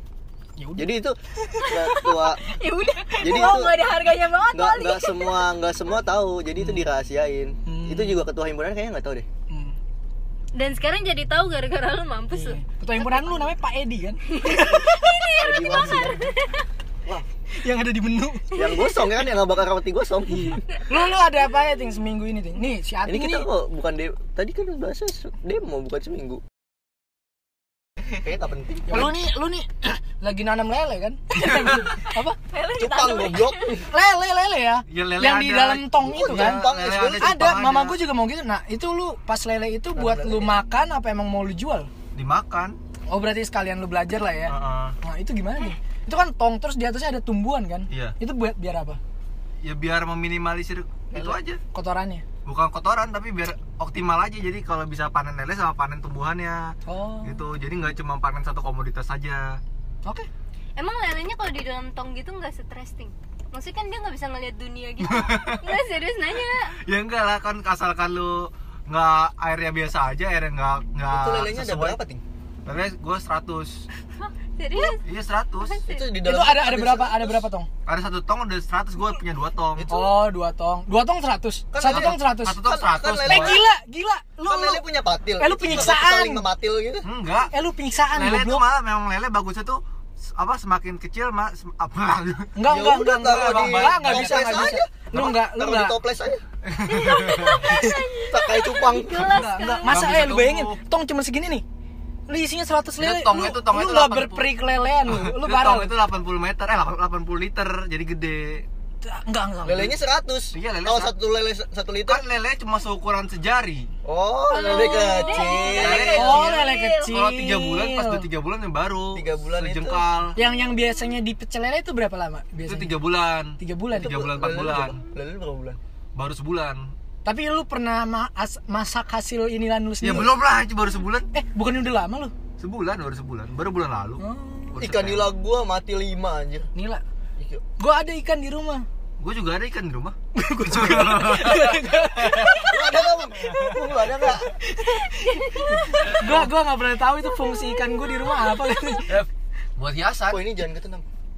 ya udah jadi itu ketua Ya udah. Jadi Wow, itu- nggak ada harganya banget nggak Waldi. nggak semua nggak semua tahu jadi itu dirahasiain Hmm. itu juga ketua himpunan kayaknya nggak tahu deh Hmm. Dan sekarang jadi tahu gara-gara lu mampus lu. ketua himpunan lu namanya Pak Edi kan Edi Wahsid. wah yang ada di menu yang gosong ya kan yang nggak bakar roti gosong Iya. lu lu ada apa ya ting seminggu ini ting nih si ini Ating kita nih kok bukan de tadi kan bahasa se- demo bukan seminggu kayaknya nggak penting lu nih lu nih lagi nanam lele kan apa Lele kita cupang ambil. goblok lele lele ya, Ya, lele yang di ada. dalam tong Oh, itu kan Jepang, es Lele ada, goyang. ada Jepang mama ada. gue juga mau gitu nah itu lu pas lele itu buat lu makan apa emang mau lu jual dimakan. oh berarti sekalian lu belajar lah ya Heeh. nah itu gimana nih itu kan tong terus di atasnya ada tumbuhan kan Iya. itu buat biar apa Ya biar meminimalisir itu aja. kotorannya Bukan kotoran tapi biar optimal aja. Jadi kalau bisa panen lele sama panen tumbuhannya. oh Gitu. Jadi nggak cuma panen satu komoditas saja. oke Emang lelenya kalau di dalam tong gitu nggak stres ting? Maksudnya kan dia nggak bisa ngelihat dunia gitu. Nggak serius nanya. Ya enggak lah kan asalkan lu nggak airnya biasa aja airnya nggak nggak itu lelenya ada berapa ting lele gue 100 serius iya 100 itu di dalam Itu ada ada berapa? Ada berapa tong? ada satu tong udah 100 gue punya dua tong Itu- Oh, dua tong. Dua tong 100. Kan Satu ada- tong 100. satu tong Kan- 100 kan lele- Eh gila, gila. Lu kan lu lele punya patil Eh, lu Itu juga penyiksaan. bakal lima matil gitu enggak Eh lu pingsan lele itu goblok. malah memang lele bagusnya tuh s- apa semakin kecil mah sem- apa Enggak, Ya enggak, udah, enggak, enggak, taruh enggak, di enggak, enggak bisa, toples enggak bisa. aja. Lu enggak, lu taruh di enggak. toples aja pakai cupang gelas Enggak, enggak. kan Masa Nggak bisa eh lu bayangin, tumbuh. tong cuma segini nih. Lu isinya 100 Itu lele. Iya, tong lu- itu, tong lu itu enggak 80. berperi kelelean lu. Lu Itu barang. tong itu 80 meter eh 80 liter jadi gede Enggak, enggak. lelenya 100 Iya, lele kalau seratus. satu lele satu liter kan lele cuma seukuran sejari oh lele kecil Lele- Oh, lele kecil. kalau tiga bulan pas udah tiga bulan yang baru Tiga bulan itu- sejengkal Yang yang biasanya dipecel lele itu berapa lama itu Ya, biasanya? tiga bulan Tiga bulan. Tiga bulan, empat Lele bulan. berapa- lele berapa bulan baru sebulan Tapi lu pernah ma- as- masak hasil inilan lu ya sendiri? belum lah itu baru sebulan Eh, bukan udah lama lu? sebulan baru sebulan baru bulan lalu Oh. ya. ikan Baru September. nila gua mati lima anjir Nila. Iki- Gua ada ikan di rumah. gue juga ada ikan di rumah Lu ada nggak Bung? Bung, lu ada nggak Gua gua nggak pernah tahu itu fungsi ikan gua di rumah apa gitu. Eh, buat hiasan oh ini jangan ketenang